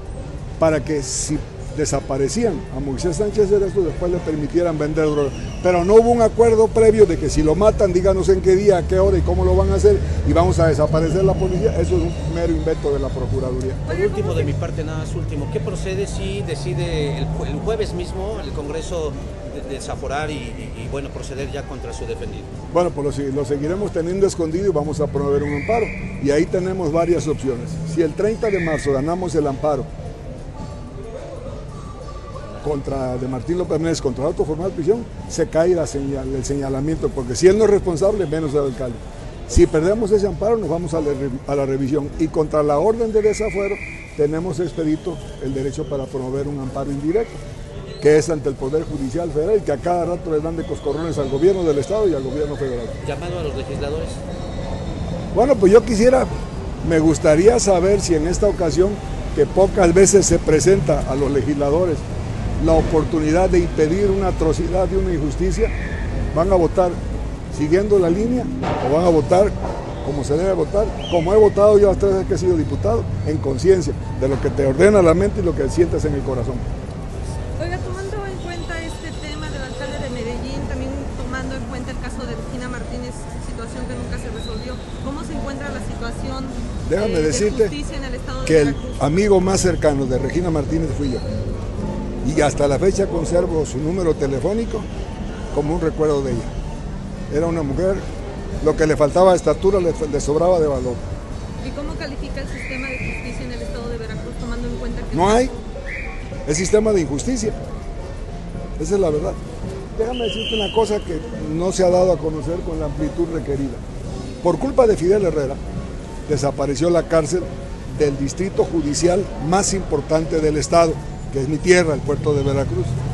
para que si desaparecían a Moisés Sánchez esto después le permitieran vender droga. Pero no hubo un acuerdo previo de que si lo matan, díganos en qué día, a qué hora y cómo lo van a hacer y vamos a desaparecer la policía. Eso es un mero invento de la Procuraduría. Por último, de mi parte, nada más último. ¿Qué procede si decide el, jueves mismo el Congreso desaforar y, bueno, proceder ya contra su defendido? Bueno, pues lo, lo seguiremos teniendo escondido y vamos a promover un amparo. Y ahí tenemos varias opciones. Si el 30 de marzo ganamos el amparo contra de Martín López Méndez contra el auto formal prisión, se cae el señalamiento, porque si él no es responsable, menos el alcalde. Si perdemos ese amparo, nos vamos a la, revisión. Y contra la orden de desafuero, tenemos expedito el derecho para promover un amparo indirecto, que es ante el Poder Judicial Federal, que a cada rato le dan de coscorrones al gobierno del Estado y al gobierno federal. ¿Llamado a los legisladores? Bueno, pues yo quisiera, me gustaría saber si en esta ocasión, que pocas veces se presenta a los legisladores, la oportunidad de impedir una atrocidad y una injusticia, van a votar siguiendo la línea o van a votar como se debe votar, como he votado yo hasta veces que he sido diputado, en conciencia de lo que te ordena la mente y lo que sientes en el corazón. Oiga, tomando en cuenta este tema del alcalde de Medellín, también tomando en cuenta el caso de Regina Martínez, situación que nunca se resolvió, ¿cómo se encuentra la situación Déjame eh, decirte justicia en el estado de que el amigo más cercano de Regina Martínez fui yo y hasta la fecha conservo su número telefónico como un recuerdo de ella. Era una mujer, lo que le faltaba de estatura le, sobraba de valor. ¿Y cómo califica el sistema de justicia en el estado de Veracruz tomando en cuenta que... No hay, es sistema de injusticia, esa es la verdad. Déjame decirte una cosa que no se ha dado a conocer con la amplitud requerida. Por culpa de Fidel Herrera, desapareció la cárcel del distrito judicial más importante del estado, que es mi tierra, el puerto de Veracruz,